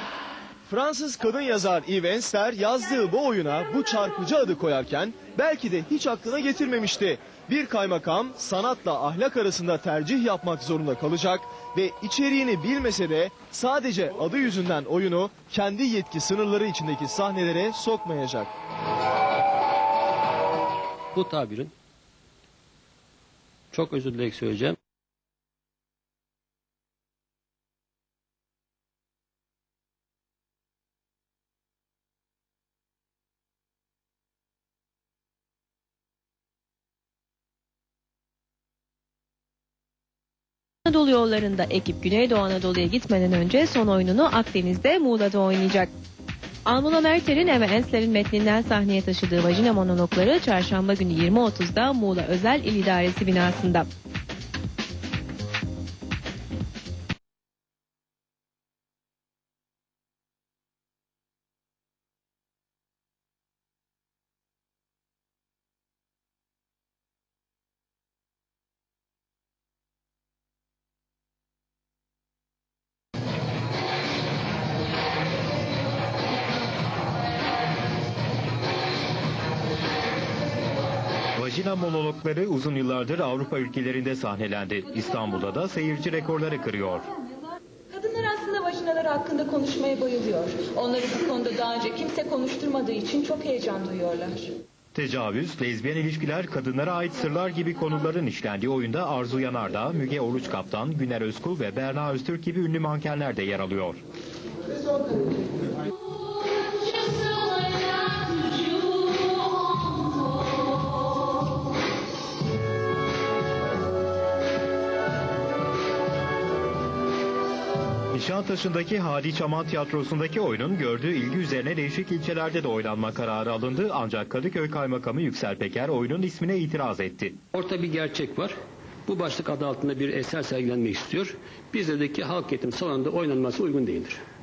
Fransız kadın yazar Eve Ensler yazdığı bu oyuna bu çarpıcı adı koyarken belki de hiç aklına getirmemişti. Bir kaymakam sanatla ahlak arasında tercih yapmak zorunda kalacak ve içeriğini bilmese de sadece adı yüzünden oyunu kendi yetki sınırları içindeki sahnelere sokmayacak. Bu tabirin çok özür dileyerek söyleyeceğim. Anadolu yollarında ekip Güneydoğu Anadolu'ya gitmeden önce son oyununu Akdeniz'de Muğla'da oynayacak. Almula Merter'in Eve Ensler'in metninden sahneye taşıdığı vajina monologları çarşamba günü 20.30'da Muğla Özel İl İdaresi binasında. Vajina monologları uzun yıllardır Avrupa ülkelerinde sahnelendi. İstanbul'da da seyirci rekorları kırıyor. Kadınlar aslında vajinaları hakkında konuşmaya bayılıyor. Onları bu konuda daha önce kimse konuşturmadığı için çok heyecan duyuyorlar. Tecavüz, lezbiyen ilişkiler, kadınlara ait sırlar gibi konuların işlendiği oyunda Arzu Yanardağ, Müge Oruç Kaptan, Güner Özkul ve Berna Öztürk gibi ünlü mankenler de yer alıyor. Nişantaşı'ndaki Hadi Çaman Tiyatrosu'ndaki oyunun gördüğü ilgi üzerine değişik ilçelerde de oynanma kararı alındı ancak Kadıköy Kaymakamı Yüksel Peker oyunun ismine itiraz etti. Orta bir gerçek var. Bu başlık adı altında bir eser sergilenmek istiyor. Bizdeki halk eğitim salonunda oynanması uygun değildir.